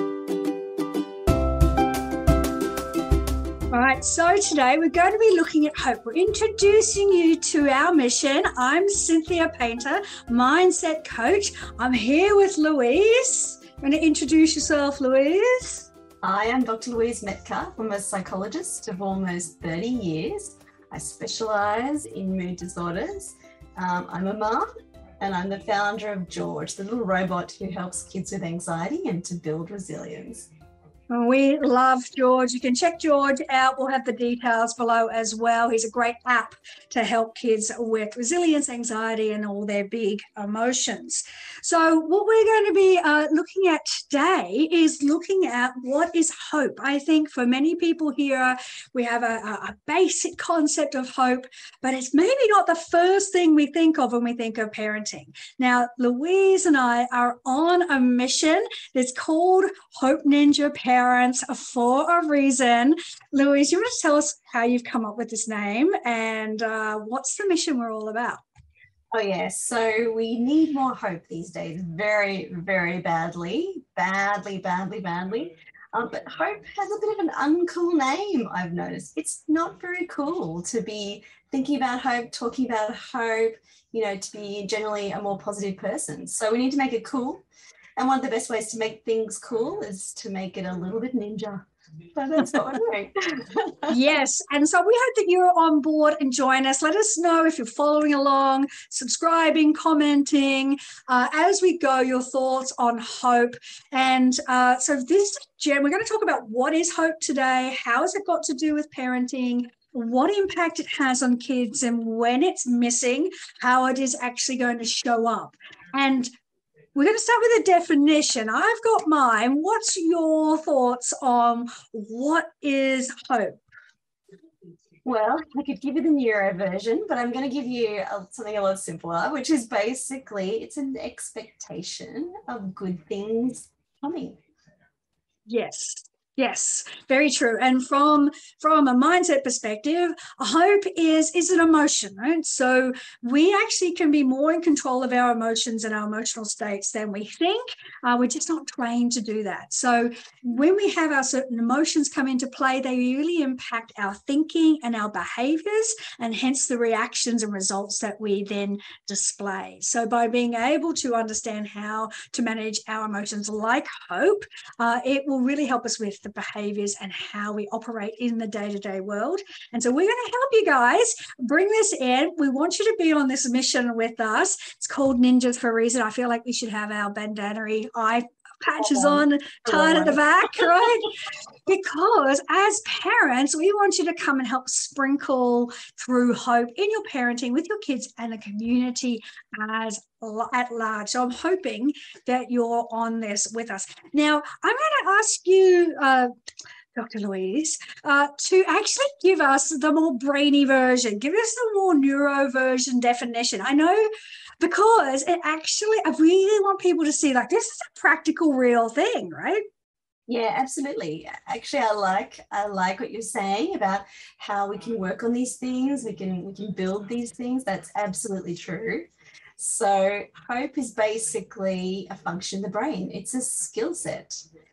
Right, so today we're going to be looking at hope. We're introducing you to our mission. I'm Cynthia Painter, mindset coach. I'm here with Louise. You want to introduce yourself, Louise? I am Dr. Louise Metcalf. I'm a psychologist of almost 30 years. I specialize in mood disorders. Um, I'm a mom and I'm the founder of George, the little robot who helps kids with anxiety and to build resilience. We love George. You can check George out. We'll have the details below as well. He's a great app to help kids with resilience, anxiety, and all their big emotions. So, what we're going to be uh, looking at today is looking at what is hope. I think for many people here, we have a, a basic concept of hope, but it's maybe not the first thing we think of when we think of parenting. Now, Louise and I are on a mission that's called Hope Ninja Parenting parents for a reason. Louise, you want to tell us how you've come up with this name and uh, what's the mission we're all about? Oh, yes. So we need more hope these days, very, very badly, badly, badly, badly. Um, but hope has a bit of an uncool name, I've noticed. It's not very cool to be thinking about hope, talking about hope, you know, to be generally a more positive person. So we need to make it cool. And one of the best ways to make things cool is to make it a little bit ninja. Yes. And so we hope that you're on board and join us. Let us know if you're following along, subscribing, commenting uh, as we go, your thoughts on hope. And uh, so this, Jen, we're going to talk about what is hope today, how has it got to do with parenting, what impact it has on kids and when it's missing, how it is actually going to show up. And we're going to start with a definition. I've got mine. What's your thoughts on what is hope? Well, I could give you the neuro version, but I'm going to give you something a lot simpler, which is basically it's an expectation of good things coming. Yes. Yes, very true. And from from a mindset perspective, hope is is an emotion, right? So we actually can be more in control of our emotions and our emotional states than we think. Uh, we're just not trained to do that. So when we have our certain emotions come into play, they really impact our thinking and our behaviors, and hence the reactions and results that we then display. So by being able to understand how to manage our emotions like hope, uh, it will really help us with the behaviors and how we operate in the day to day world. And so we're going to help you guys bring this in. We want you to be on this mission with us. It's called Ninjas for a reason. I feel like we should have our bandanery eye patches oh, on tied at the back, right? because as parents, we want you to come and help sprinkle through hope in your parenting with your kids and the community as at large. So I'm hoping that you're on this with us. Now, I'm going to ask you. Uh, Dr. Louise, uh, to actually give us the more brainy version, give us the more neuro version definition. I know because it actually, I really want people to see like this is a practical, real thing, right? Yeah, absolutely. Actually, I like I like what you're saying about how we can work on these things. We can we can build these things. That's absolutely true. So hope is basically a function of the brain. It's a skill set,